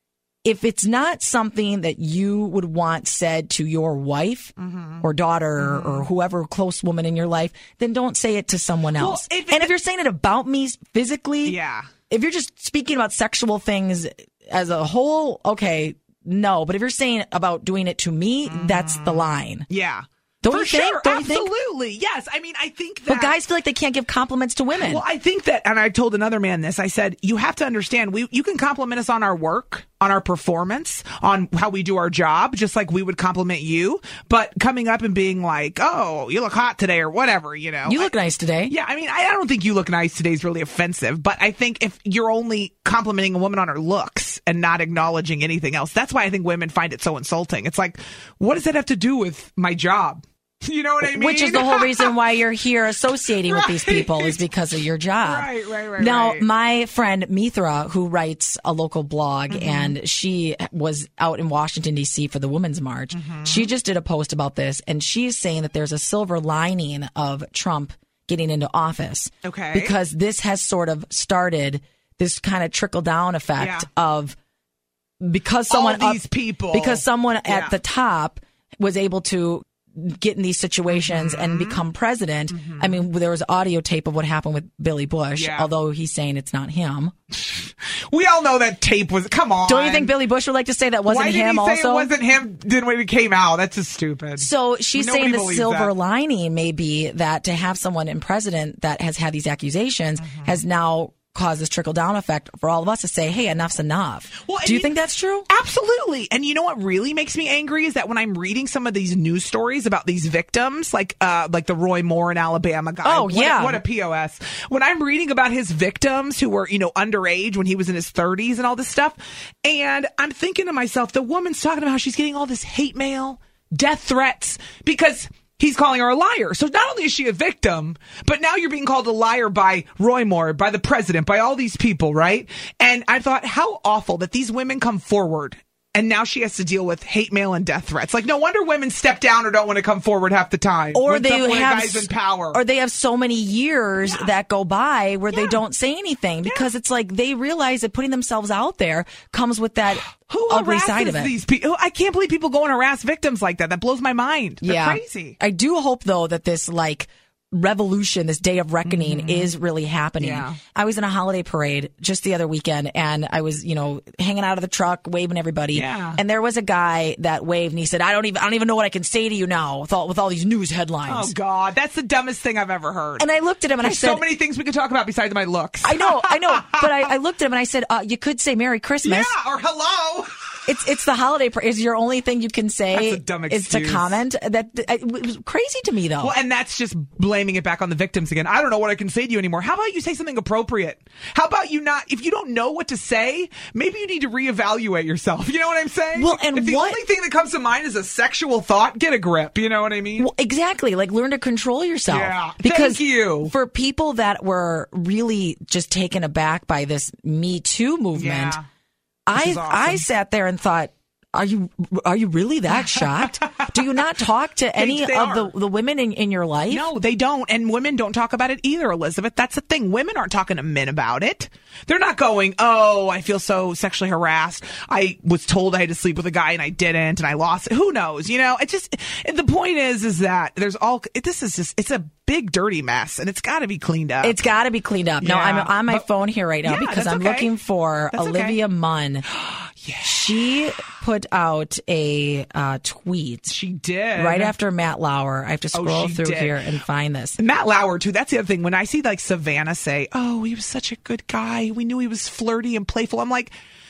if it's not something that you would want said to your wife or daughter Mm-hmm. or whoever close woman in your life, then don't say it to someone else. if- and if you're saying it about me physically, Yeah. If you're just speaking about sexual things as a whole, okay, no. But if you're saying about doing it to me, that's the line. Yeah. Don't Mm. For you think? sure. Don't you think? Absolutely. Yes. I mean, I think that. But guys feel like they can't give compliments to women. Well, I think that, and I told another man this. I said, you have to understand, we you can compliment us on our work, on our performance, on how we do our job, just like we would compliment you. But coming up and being like, "Oh, you look hot today," or whatever, you know, You look nice today. yeah, I mean, I I don't think you look nice today is really offensive, but I think if you're only complimenting a woman on her looks and not acknowledging anything else, that's why I think women find it so insulting. It's like, what does that have to do with my job? You know what I mean? Which is the whole reason why you're here associating with these people is because of your job. Right, right, right, Now, right. my friend Mithra, who writes a local blog, Mm-hmm. and she was out in Washington, D.C. for the Women's March, Mm-hmm. she just did a post about this, and she's saying that there's a silver lining of Trump getting into office. Okay. Because this has sort of started this kind of trickle down effect Yeah. of because someone All up- these people. because someone Yeah. at the top was able to get in these situations and Mm-hmm. become president. I mean, there was audio tape of what happened with Billy Bush, Yeah. although he's saying it's not him. we all know that tape was. Come on. Don't you think Billy Bush would like to say that wasn't Why did him he say also? it wasn't him? Didn't when it came out? That's just stupid. so she's Nobody saying the believes silver that. lining may be that to have someone in president that has had these accusations Mm-hmm. has now caused this trickle down effect for all of us to say, hey, enough's enough. Well, and Do you you- think that's true? Absolutely. And you know what really makes me angry is that when I'm reading some of these news stories about these victims, like uh like the Roy Moore in Alabama guy. Oh, What a- yeah. what a POS. When I'm reading about his victims who were, you know, underage when he was in his 30s and all this stuff, and I'm thinking to myself, the woman's talking about how she's getting all this hate mail, death threats because He's calling her a liar. So not only is she a victim, but now you're being called a liar by Roy Moore, by the president, by all these people, right? And I thought, how awful that these women come forward and now she has to deal with hate mail and death threats. Like, no wonder women step down or don't want to come forward half the time. or when they some- when a have guy's in power. or they have so many years that go by where they don't say anything because it's like they realize that putting themselves out there comes with that Who ugly harasses side of it. these people? I can't believe people go and harass victims like that. That blows my mind. They're yeah, crazy. I do hope though that this like revolution, this day of reckoning, is really happening. Mm-hmm. Yeah. I was in a holiday parade just the other weekend, and I was you know hanging out of the truck, waving everybody. Yeah. And there was a guy that waved, and he said, "I don't even I don't even know what I can say to you now with all with all these news Oh headlines." God, that's the dumbest thing I've ever heard. And I looked at him and There's I said, so many things we could talk about besides my looks. I know, I know. But I, I looked at him and I said, uh, "You could say Merry yeah, Christmas. or hello. It's it's the holiday. Pr- is your only thing you can say? That's a dumb Is to excuse. comment that it was crazy to me though. Well, and that's just blaming it back on the victims again. I don't know what I can say to you anymore. How about you say something appropriate? How about you not? If you don't know what to say, maybe you need to reevaluate yourself. You know what I'm saying? Well, and if the what- only thing that comes to mind is a sexual thought, get a grip. You know what I mean? Well, exactly. Like learn to control yourself. Yeah. Because Thank you. for people that were really just taken aback by this Me Too movement, Yeah. I is awesome. I sat there and thought, are you are you really that shocked? Do you not talk to any they of are. the, the women in, in your life? No, they don't. And women don't talk about it either, Elizabeth. That's the thing. Women aren't talking to men about it. They're not going, oh, I feel so sexually harassed. I was told I had to sleep with a guy and I didn't and I lost it. Who knows? You know, it just, and the point is, is that there's all, it, this is just, it's a big dirty mess and it's got to be cleaned up. It's got to be cleaned up. No, Yeah. I'm on my But- phone here right now Yeah, because that's I'm okay. looking for That's okay. Olivia Munn. She put out a uh, tweet she did. right after Matt Lauer. I have to scroll Uh-huh. Oh, she through did. here and find this. Matt Lauer too. That's the other thing. When I see like Savannah say, "Oh, he was such a good guy. We knew he was flirty and playful," I'm like,